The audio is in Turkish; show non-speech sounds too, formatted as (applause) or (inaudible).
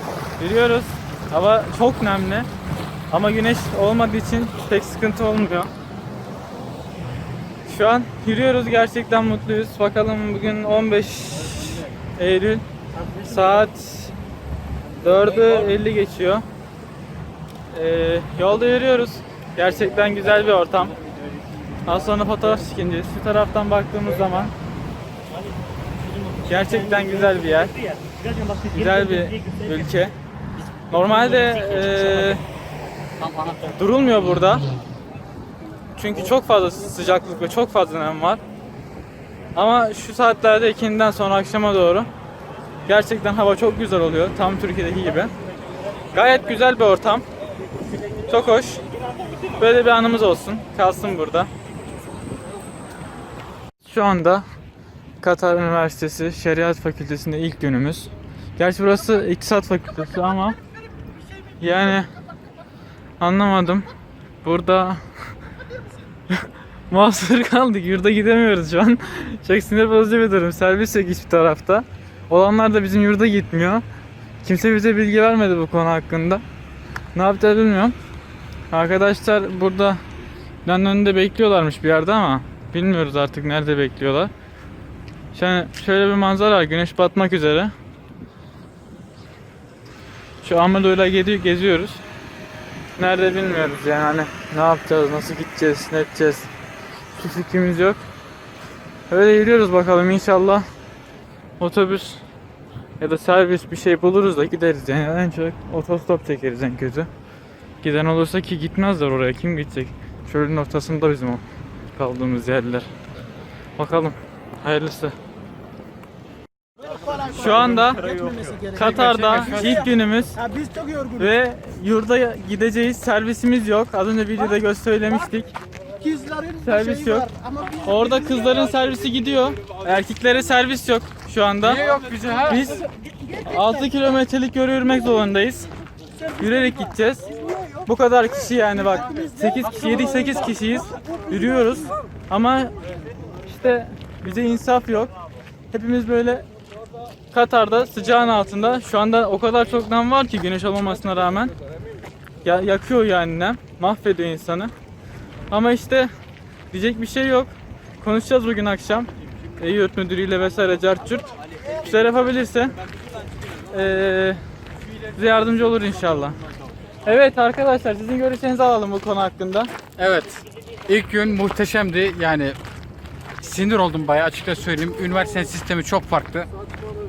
Yürüyoruz. Hava çok nemli. Ama güneş olmadığı için pek sıkıntı olmuyor. Şu an yürüyoruz gerçekten mutluyuz. Bakalım bugün 15 Eylül saat 4'ü 50 geçiyor. Ee, yolda yürüyoruz. Gerçekten güzel bir ortam. Az sonra fotoğraf çekineceğiz. Şu taraftan baktığımız zaman gerçekten güzel bir yer. Güzel bir ülke. Normalde eee, durulmuyor burada. Çünkü çok fazla sıcaklık ve çok fazla nem var. Ama şu saatlerde ikinden sonra akşama doğru gerçekten hava çok güzel oluyor. Tam Türkiye'deki gibi. Gayet güzel bir ortam. Çok hoş. Böyle bir anımız olsun. Kalsın burada. Şu anda Katar Üniversitesi Şeriat Fakültesi'nde ilk günümüz. Gerçi burası İktisat Fakültesi ama yani anlamadım. Burada (laughs) mahsur kaldık. Yurda gidemiyoruz şu an. Çok sinir bozucu bir durum. Servis yok hiçbir tarafta. Olanlar da bizim yurda gitmiyor. Kimse bize bilgi vermedi bu konu hakkında. Ne yapacağız bilmiyorum. Arkadaşlar burada binanın önünde bekliyorlarmış bir yerde ama bilmiyoruz artık nerede bekliyorlar. Yani şöyle bir manzara. Güneş batmak üzere. Şu Amado'yla gezi- geziyoruz. Nerede bilmiyoruz yani hani ne yapacağız, nasıl gideceğiz, ne edeceğiz. Hiç fikrimiz yok. Öyle yürüyoruz bakalım inşallah otobüs ya da servis bir şey buluruz da gideriz yani en çok otostop çekeriz en kötü. Giden olursa ki gitmezler oraya kim gidecek? Çölün ortasında bizim o kaldığımız yerler. Bakalım hayırlısı. Şu anda Katar'da ilk günümüz Ha, biz çok yorgunuz. ve yurda gideceğiz. Servisimiz yok. Az önce videoda göz söylemiştik. Kızların Servis şeyi yok. var ama biz Orada kızların servisi gidiyor. Erkeklere servis yok şu anda. yok bize ha? Biz 6 kilometrelik yol yürümek zorundayız. Yürüyerek gideceğiz. Bu kadar kişi yani bak 8 kişi 7-8 kişiyiz. Yürüyoruz. Ama işte bize insaf yok. Hepimiz böyle Katar'da sıcağın altında. Şu anda o kadar çok nem var ki güneş olmamasına rağmen. Ya, yakıyor yani nem. Mahvediyor insanı. Ama işte diyecek bir şey yok. Konuşacağız bugün akşam. E, yurt müdürüyle vesaire cart curt. Bir şeyler yapabilirse eee bize yardımcı olur inşallah. Evet arkadaşlar sizin görüşlerinizi alalım bu konu hakkında. Evet. İlk gün muhteşemdi. Yani sinir oldum bayağı açıkça söyleyeyim. Üniversite sistemi çok farklı.